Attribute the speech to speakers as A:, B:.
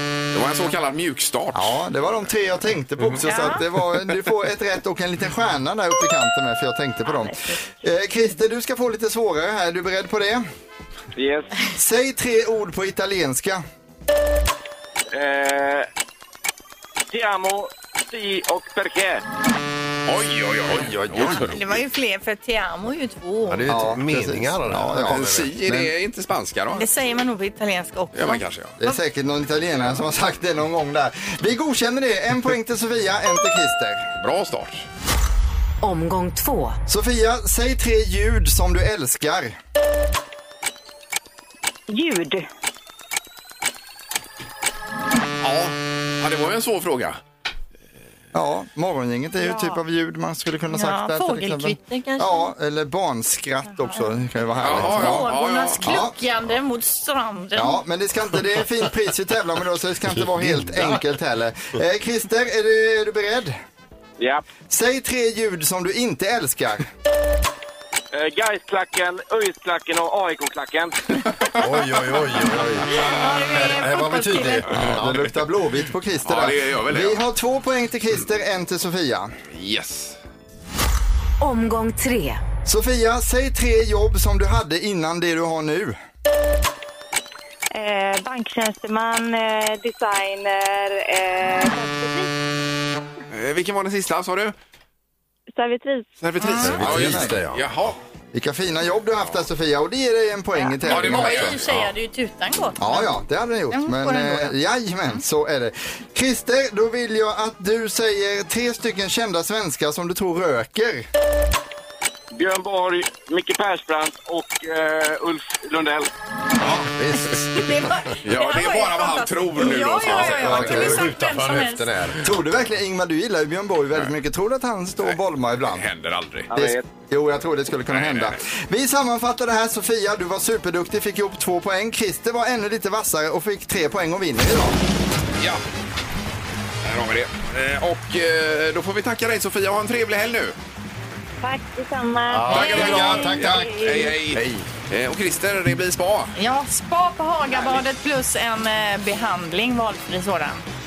A: Det var en så kallad mjukstart.
B: Ja, det var de tre jag tänkte på också. Så att det var, du får ett rätt och en liten stjärna där uppe i kanten med för jag tänkte på dem. Eh, Christer, du ska få lite svårare här. Är du beredd på det?
C: Yes.
B: Säg tre ord på italienska.
C: Eh, ti amo, si och perché.
A: Oj, oj, oj. oj,
D: Det var ju fler, för Tiamo är ju två.
E: Ja, det är ju
B: Ja,
E: typ meningar.
B: precis. Ja,
E: Ja,
B: ja.
A: Men Si, är Alltså, det inte spanska då?
D: Det säger man nog på italienska också.
A: Ja, man kanske ja.
B: Det är säkert någon italienare som har sagt det någon gång där. Vi godkänner det. En poäng till Sofia, en till Christer.
A: Bra start.
F: Omgång två.
B: Sofia, säg tre ljud som du älskar.
G: Ljud.
A: Ja, ja det var ju en svår fråga.
B: Ja, morgongänget är ju typ av ljud man skulle kunna sagt
D: Ja,
B: där. till exempel.
D: fågelkvitter kanske.
B: Ja, eller barnskratt också. Det kan ju vara härligt.
A: Ja, ja.
D: Fåglarnas
A: Ja,
B: ja.
D: kluckande mot stranden.
B: Ja, men det ska inte, det är fint pris vi tävlar med då så det ska inte vara helt enkelt heller. Eh, Christer, är du, är du beredd?
C: Ja.
B: Säg tre ljud som du inte älskar.
C: Eh, Gaisklacken, Öisklacken och AIK-klacken.
E: Oj, oj, oj. oj.
D: Ja, det är
E: Här var vi tydliga.
B: Ja, det luktar blåvitt på Christer
A: Ja,
B: där.
A: det gör väl det,
B: Vi
A: ja.
B: har två poäng till Christer, en till Sofia.
A: Yes.
F: Omgång tre.
B: Sofia, säg tre jobb som du hade innan det du har nu.
G: Eh, banktjänsteman, eh, designer, eh, servitris.
A: Eh, vilken var den sista sa du?
G: servitris.
A: Servitris. Ja, just det. Ja. Jaha.
B: Vilka fina jobb du har haft där Sofia och det ger dig en poäng i
A: Ja, det
B: tävlingen.
A: var
D: Oj,
A: ju-
D: i och för sig hade ju tutan gått.
B: Ja, ja, det hade den gjort.
D: Mm,
B: Men
D: får den då,
B: eh,
D: ja.
B: jajamän, så är det. Christer, då vill jag att du säger tre stycken kända svenskar som du tror röker.
C: Björn Borg, Micke Persbrandt och eh, Ulf Lundell.
D: Det var,
A: Ja, det
D: här
A: är
D: var ju
A: bara vad han
D: fantastiskt.
A: tror nu då.
D: Ja,
A: ska man
D: ja,
A: säga.
D: ja. Han kunde
E: Jag
D: sagt vem som helst.
E: här.
B: Tror du verkligen, Ingmar, du gillar ju Björn Borg väldigt mycket. Tror du att han står och bolmar ibland?
A: Det händer aldrig.
C: Ja.
B: Det, jo, jag tror det skulle kunna hända. Vi sammanfattar det här. Sofia, du var superduktig, fick ihop två poäng. Christer var ännu lite vassare och fick tre poäng och vinner idag.
A: Ja. Där har vi det. Eh, Och eh, då får vi tacka dig Sofia. Ha en trevlig helg nu.
G: Tack detsamma.
E: Tack, tack, tack, tack.
A: Hej, hej. Eh, Och Christer, det blir spa.
D: Ja, spa på Hagabadet plus en eh, behandling, valfri sådan.